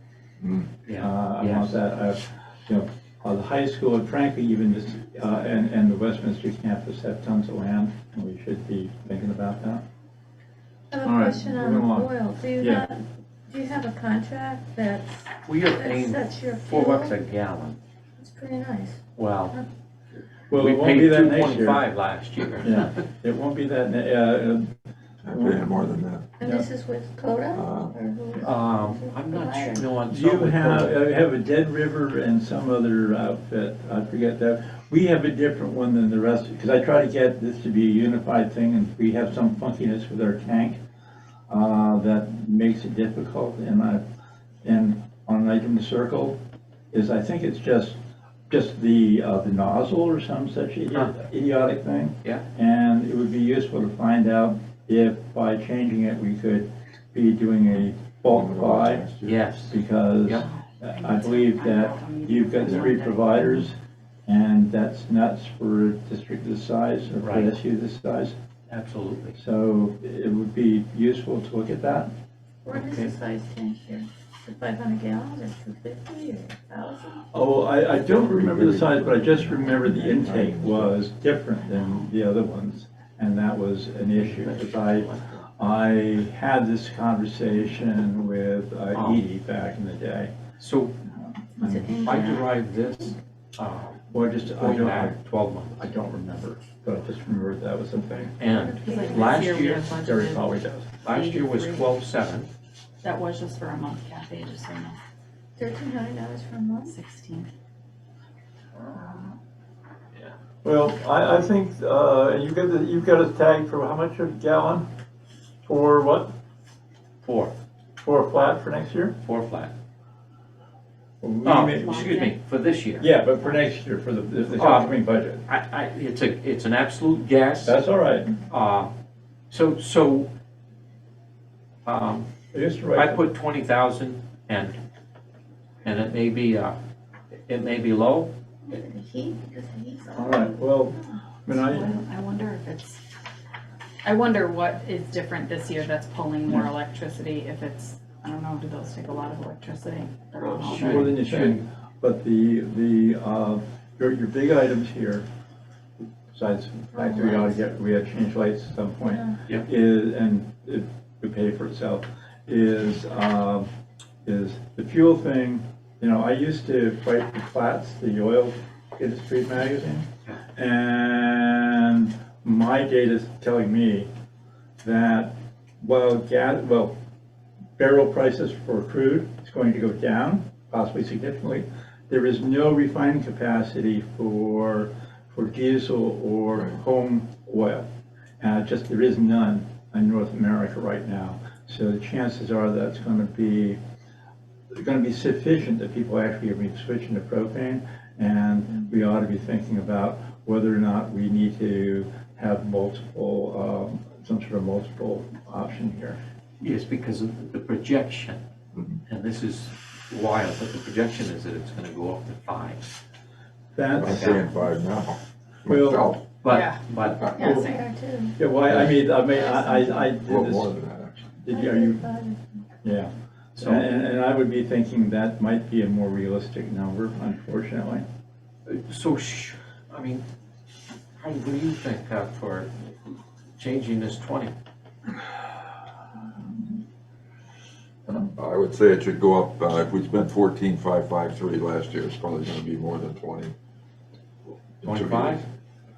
Uh, I Yes. want that, I, you know, uh, the high school, and frankly, even this, uh, and, and the Westminster campus have tons of land, and we should be thinking about that. I have All a right, question on the moving along. oil. Do you Yeah. have, do you have a contract that's, We are that paying sets your four bucks fuel? a gallon. It's pretty nice. Well, Well, we it won't be paid that two next point year. five last year. Yeah, it won't be that, ne- uh, I paid more than that. And Yeah. this is with Coda? Uh, Or who- Um, I'm not sure, no, I'm You sorry. have, uh, have a Dead River and some other outfit, I forget that. We have a different one than the rest, because I try to get this to be a unified thing, and we have some funkiness with our tank uh, that makes it difficult, and I, and on Night in the Circle is, I think it's just, just the, uh, the nozzle or some such Huh. idi- idiotic thing. Yeah. And it would be useful to find out if by changing it, we could be doing a bulk buy Yes, because Yeah. I believe that you've got three providers, and that's nuts for a district this size, or for Right. SU this size. absolutely. So it would be useful to look at that. What is Okay. the size tank here? Is it five hundred gallons or two fifty or thousand? Oh, I, I don't remember the size, but I just remember the intake was different than the other ones, and that was an issue, because I, I had this conversation with uh, Oh. Edie back in the day. So Hmm. Is it in I gallons? derived this, uh, Or just, I going don't, I back twelve months. I don't remember, but I just remembered that was a thing. And Because I think last this we year, have budgeted- Gary probably does. last year was twelve seven. That was just for a month, Kathy, just so you know, Thirteen hundred dollars for a month? sixteen. Well, I, I think, uh, you've got, the- you've got a tag for how much a gallon? For what? Four. For a flat for next year? four flat. We Oh, may- excuse me, for this year. Yeah, but for next year, for the, the Oh. the upcoming budget. I, I, it's a, it's an absolute guess. That's all right. Uh, so, so, um, I used to I write, put twenty thousand and, and it may be, uh, it may be low. The heat, because the heat's all on. right, well, I mean, I, I wonder if it's, I wonder what is different this year that's pulling Hmm. more electricity, if it's, I don't know, do those take a lot of electricity? They're on all more day. than you Sure. think, but the, the, uh, your, your big items here, besides, the fact that we ought to get, we ought to change lights at some point. Yeah. Yeah. Is, and it would pay for itself, is, um, is the fuel thing, you know, I used to write the Platts, the oil industry magazine. And my data's telling me that while gas, well, barrel prices for crude is going to go down, possibly significantly, there is no refining capacity for, for diesel or home oil. Uh, just, there is none in North America right now. So the chances are that's gonna be, gonna be sufficient that people actually are gonna be switching to propane. And we ought to be thinking about whether or not we need to have multiple, um, some sort of multiple option here. Yes, because of the projection, Mm-hmm. and this is wild, but the projection is that it's gonna go up to five. I'm That's, paying five now. Well- Myself, But, Yeah. but, Yeah, They same. are too. yeah, well, I mean, I mean, I, I- I a did little more this, than that, actually. did you, are you, $135. yeah. so, And, and I would be thinking that might be a more realistic number, unfortunately. uh, so, sh- I mean, how, what do you think uh, for changing this twenty? I would say it should go up, uh, if we spent fourteen five five three last year, it's probably gonna be more than twenty. In two years. Twenty-five?